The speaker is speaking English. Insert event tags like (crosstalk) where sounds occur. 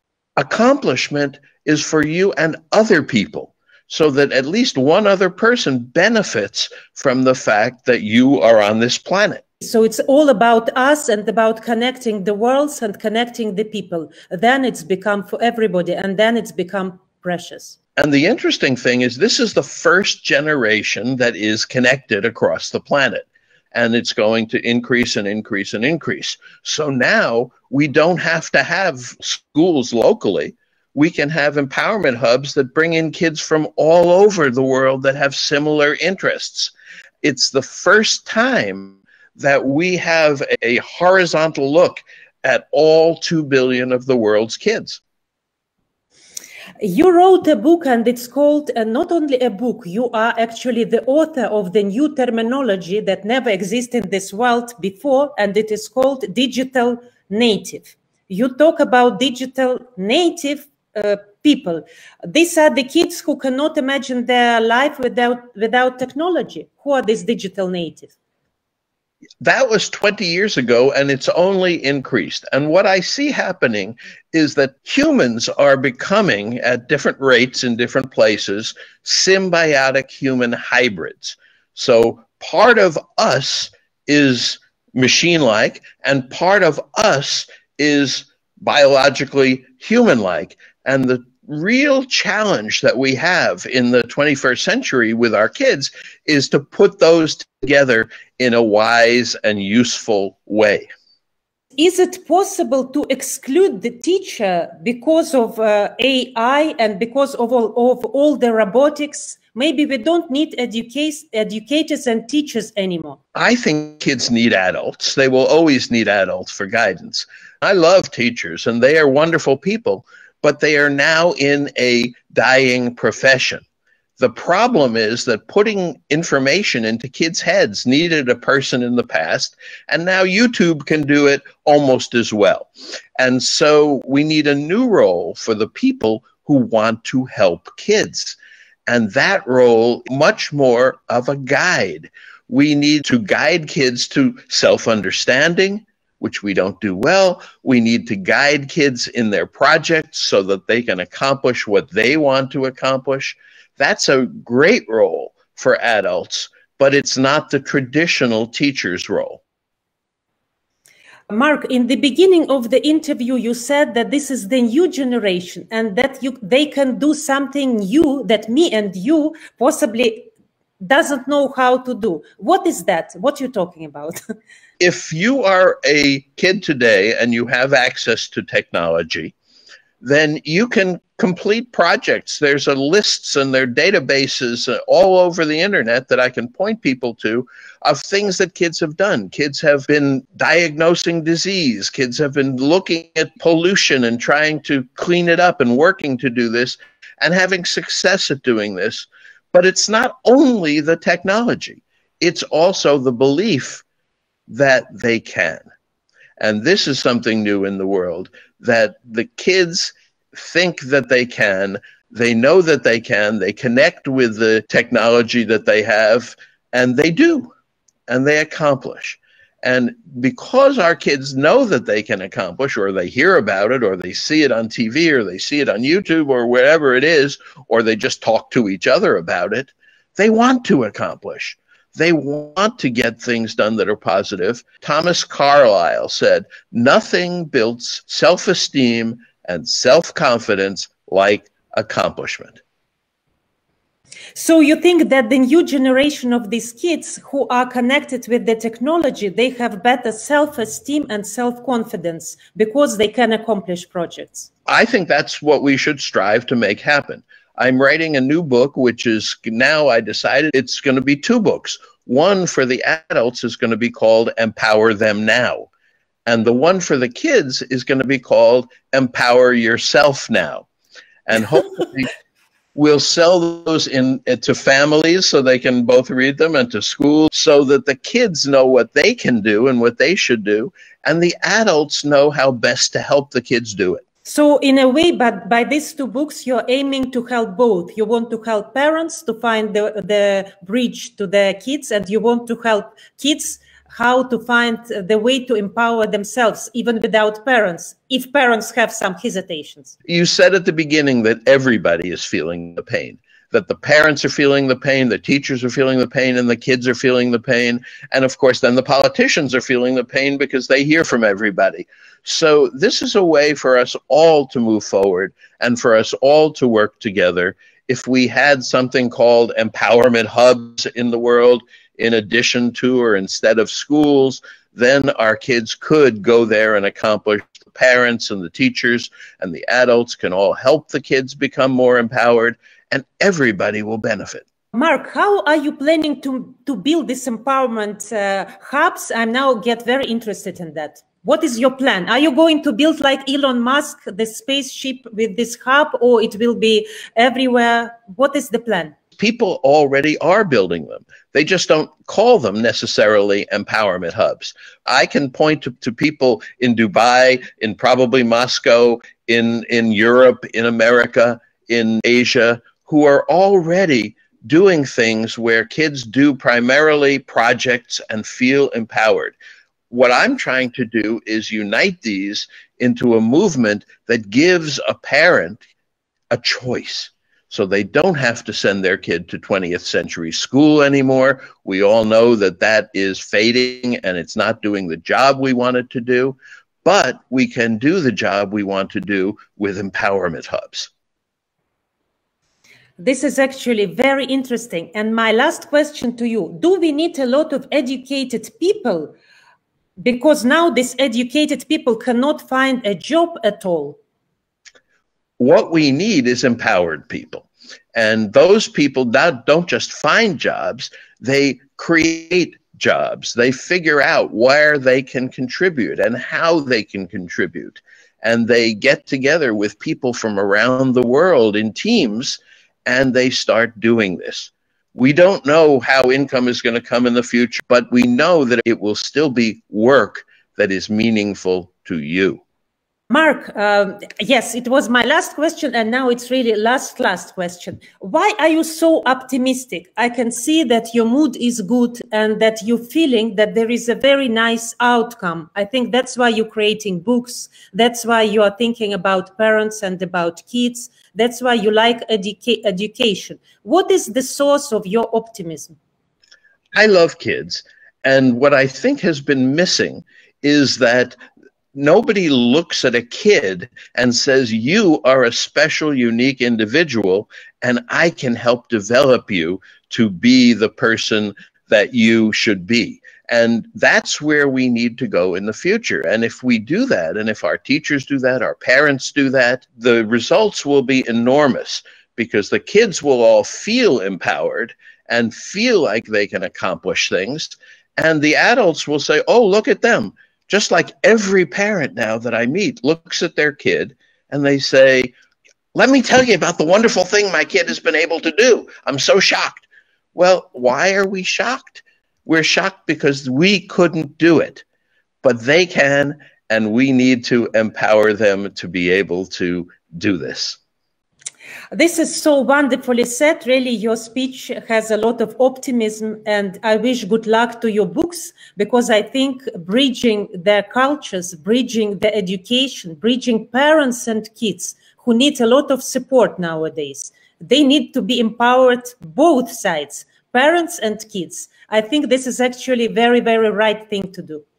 accomplishment is for you and other people so that at least one other person benefits from the fact that you are on this planet. So it's all about us and about connecting the worlds and connecting the people. Then it's become for everybody and then it's become precious. And the interesting thing is, this is the first generation that is connected across the planet and it's going to increase and increase and increase. So now we don't have to have schools locally. We can have empowerment hubs that bring in kids from all over the world that have similar interests. It's the first time that we have a horizontal look at all 2 billion of the world's kids. You wrote a book, and it's called uh, not only a book, you are actually the author of the new terminology that never existed in this world before, and it is called digital native. You talk about digital native uh, people. These are the kids who cannot imagine their life without, without technology. Who are these digital natives? That was 20 years ago and it's only increased. And what I see happening is that humans are becoming, at different rates in different places, symbiotic human hybrids. So part of us is machine like, and part of us is biologically human like. And the real challenge that we have in the 21st century with our kids is to put those together in a wise and useful way. Is it possible to exclude the teacher because of uh, AI and because of all, of all the robotics? Maybe we don't need educate, educators and teachers anymore. I think kids need adults. They will always need adults for guidance. I love teachers and they are wonderful people but they are now in a dying profession. The problem is that putting information into kids' heads needed a person in the past, and now YouTube can do it almost as well. And so we need a new role for the people who want to help kids. And that role, much more of a guide. We need to guide kids to self understanding, which we don't do well. We need to guide kids in their projects so that they can accomplish what they want to accomplish. That's a great role for adults, but it's not the traditional teacher's role. Marc, in the beginning of the interview, you said that this is the new generation and that you, they can do something new that me and you possibly doesn't know how to do. What is that? What you're talking about? (laughs) if you are a kid today and you have access to technology, then you can complete projects. There's a lists and there are databases all over the internet that I can point people to of things that kids have done. Kids have been diagnosing disease. Kids have been looking at pollution and trying to clean it up and working to do this and having success at doing this. But it's not only the technology, it's also the belief that they can. And this is something new in the world that the kids think that they can, they know that they can, they connect with the technology that they have, and they do, and they accomplish. And because our kids know that they can accomplish, or they hear about it, or they see it on TV, or they see it on YouTube, or wherever it is, or they just talk to each other about it, they want to accomplish. They want to get things done that are positive. Thomas Carlyle said, Nothing builds self esteem and self confidence like accomplishment. So you think that the new generation of these kids who are connected with the technology, they have better self-esteem and self-confidence because they can accomplish projects? I think that's what we should strive to make happen. I'm writing a new book, which is now I decided it's going to be two books. One for the adults is going to be called Empower Them Now. And the one for the kids is going to be called Empower Yourself Now. And (laughs) hopefully, we'll sell those in uh, to families so they can both read them and to schools so that the kids know what they can do and what they should do. And the adults know how best to help the kids do it. So, in a way, but by these two books, you're aiming to help both. You want to help parents to find the, the bridge to the kids, and you want to help kids how to find the way to empower themselves, even without parents, if parents have some hesitations. You said at the beginning that everybody is feeling the pain that the parents are feeling the pain, the teachers are feeling the pain, and the kids are feeling the pain. And of course, then the politicians are feeling the pain because they hear from everybody. So, this is a way for us all to move forward and for us all to work together. If we had something called empowerment hubs in the world, in addition to or instead of schools, then our kids could go there and accomplish the parents and the teachers and the adults can all help the kids become more empowered and everybody will benefit. Marc, how are you planning to, to build this empowerment uh, hubs? I'm now get very interested in that. What is your plan? Are you going to build like Elon Musk, the spaceship with this hub, or it will be everywhere? What is the plan? People already are building them. They just don't call them necessarily empowerment hubs. I can point to, to people in Dubai, in probably Moscow, in, in Europe, in America, in Asia, who are already doing things where kids do primarily projects and feel empowered. What I'm trying to do is unite these into a movement that gives a parent a choice. So they don't have to send their kid to 20th century school anymore. We all know that that is fading and it's not doing the job we want it to do. But we can do the job we want to do with empowerment hubs. This is actually very interesting. And my last question to you Do we need a lot of educated people? Because now these educated people cannot find a job at all. What we need is empowered people. And those people not, don't just find jobs, they create jobs. They figure out where they can contribute and how they can contribute. And they get together with people from around the world in teams and they start doing this. We don't know how income is going to come in the future, but we know that it will still be work that is meaningful to you. Marc, um, yes, it was my last question, and now it's really last, last question. Why are you so optimistic? I can see that your mood is good and that you're feeling that there is a very nice outcome. I think that's why you're creating books. That's why you are thinking about parents and about kids. That's why you like educa- education. What is the source of your optimism? I love kids. And what I think has been missing is that nobody looks at a kid and says, You are a special, unique individual, and I can help develop you to be the person that you should be. And that's where we need to go in the future. And if we do that, and if our teachers do that, our parents do that, the results will be enormous because the kids will all feel empowered and feel like they can accomplish things. And the adults will say, Oh, look at them just like every parent now that I meet looks at their kid and they say, Let me tell you about the wonderful thing my kid has been able to do. I'm so shocked. Well, why are we shocked? We're shocked because we couldn't do it, but they can, and we need to empower them to be able to do this. This is so wonderfully said. Really, your speech has a lot of optimism, and I wish good luck to your books because I think bridging their cultures, bridging the education, bridging parents and kids who need a lot of support nowadays. They need to be empowered, both sides, parents and kids. I think this is actually very, very right thing to do